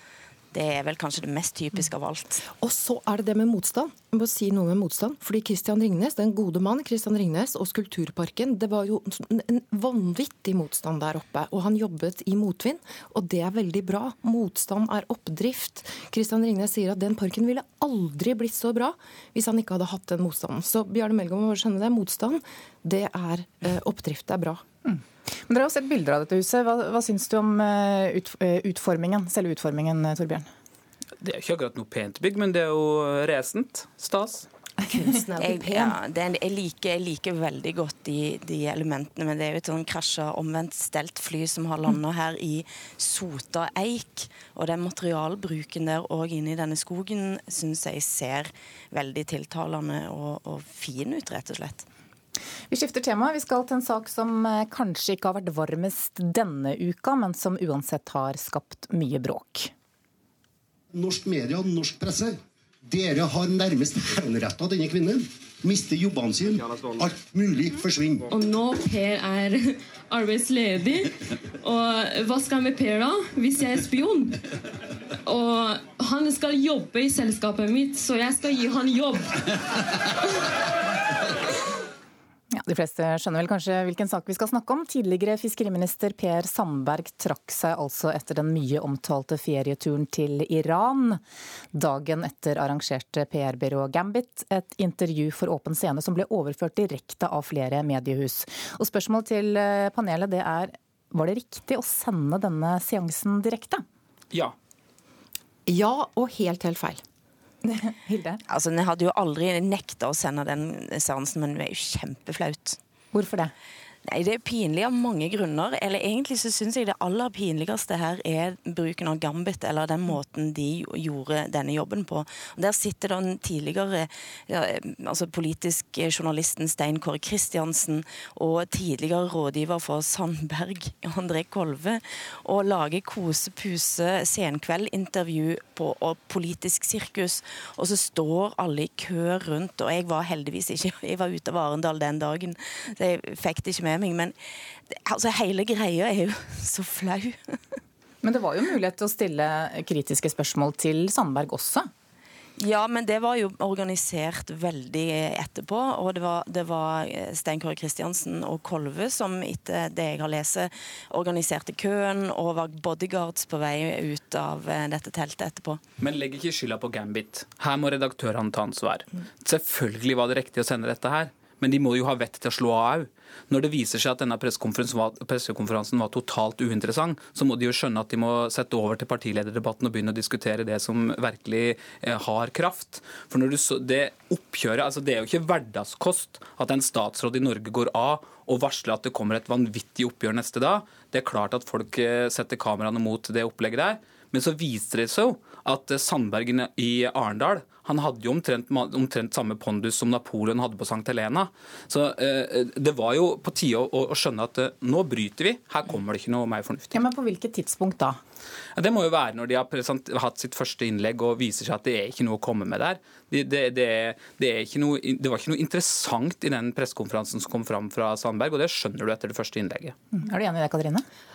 Det er vel kanskje det mest typiske av alt. Og så er det det med motstand. Jeg må si noe med motstand. Fordi Christian Ringnes, den gode mann Christian Ringnes og Skulpturparken, det var jo en vanvittig motstand der oppe. Og han jobbet i motvind, og det er veldig bra. Motstand er oppdrift. Christian Ringnes sier at den parken ville aldri blitt så bra hvis han ikke hadde hatt den motstanden. Så Bjarne Melgaard må skjønne det. Motstand, det er eh, oppdrift. Det er bra. Mm. Men Dere har sett bilder av dette huset. Hva, hva syns du om eh, eh, utformingen, selve utformingen, eh, Torbjørn? Det er ikke akkurat noe pent bygg, men det er jo resent. Stas. Jo pen. Ja, er, jeg, liker, jeg, liker, veldig godt de, de, elementene, men det er jo et sånn krasja omvendt stelt fly som har landa her i sota eik. Og den materialbruken der òg inne i denne skogen syns jeg ser veldig tiltalende og, og fin ut, rett og slett. Vi skifter tema. Vi skal til en sak som eh, kanskje ikke har vært varmest denne uka, men som uansett har skapt mye bråk. Norsk media og norsk presse, dere har nærmest henretta denne kvinnen. Mister jobbene sine. Alt mulig forsvinner. Og nå Per er arbeidsledig. Og hva skal jeg med Per da, hvis jeg er spion? Og han skal jobbe i selskapet mitt, så jeg skal gi han jobb. De fleste skjønner vel kanskje hvilken sak vi skal snakke om. Tidligere fiskeriminister Per Sandberg trakk seg altså etter den mye omtalte ferieturen til Iran. Dagen etter arrangerte PR-byrået Gambit et intervju for åpen scene som ble overført direkte av flere mediehus. Og spørsmålet til eh, panelet det er var det riktig å sende denne seansen direkte? Ja. Ja, og helt, helt feil. Hilde? Altså, Vi hadde jo aldri nekta å sende den seansen, men det er jo kjempeflaut. Hvorfor det? Nei, Det er pinlig av mange grunner. Eller egentlig så syns jeg det aller pinligste her er bruken av gambit, eller den måten de gjorde denne jobben på. Der sitter den tidligere ja, altså politisk journalisten Stein Kåre Kristiansen og tidligere rådgiver for Sandberg, André Kolve, og lager kose-puse senkveldintervju på og politisk sirkus. Og så står alle i kø rundt, og jeg var heldigvis ikke Jeg var ute av Arendal den dagen, så jeg fikk det ikke med med meg, men altså, hele greia er jo så flau. men det var jo mulighet til å stille kritiske spørsmål til Sandberg også? Ja, men det var jo organisert veldig etterpå. Og det var, det var Stein Kåre Kristiansen og Kolve som etter det jeg har lest, organiserte køen og var bodyguards på vei ut av eh, dette teltet etterpå. Men legg ikke skylda på Gambit. Her må redaktørene ta ansvar. Selvfølgelig var det riktig å sende dette her, men de må jo ha vett til å slå av. Når det viser seg at denne pressekonferansen var, var totalt uinteressant, så må de jo skjønne at de må sette over til partilederdebatten og begynne å diskutere det som virkelig eh, har kraft. For når du så, det oppkjøret, altså det er jo ikke hverdagskost at en statsråd i Norge går av og varsler at det kommer et vanvittig oppgjør neste dag. Det er klart at folk eh, setter kameraene mot det opplegget der. Men så viser det seg jo at Sandbergen i Arendal han hadde jo omtrent, omtrent, samme pondus som Napoleon hadde på St. Helena. Så eh, det var jo på tide å, å, skjønne at eh, nå bryter vi, her kommer det ikke noe mer fornuftig. Ja, Men på hvilket tidspunkt da? Ja, det må jo være når de har hatt sitt første innlegg og viser seg at det er ikke noe å komme med der. Det, det, det, det noe, det var ikke noe interessant i den pressekonferansen som kom fram fra Sandberg, og det skjønner du etter det første innlegget. Mm. Er du enig i det, Katrine?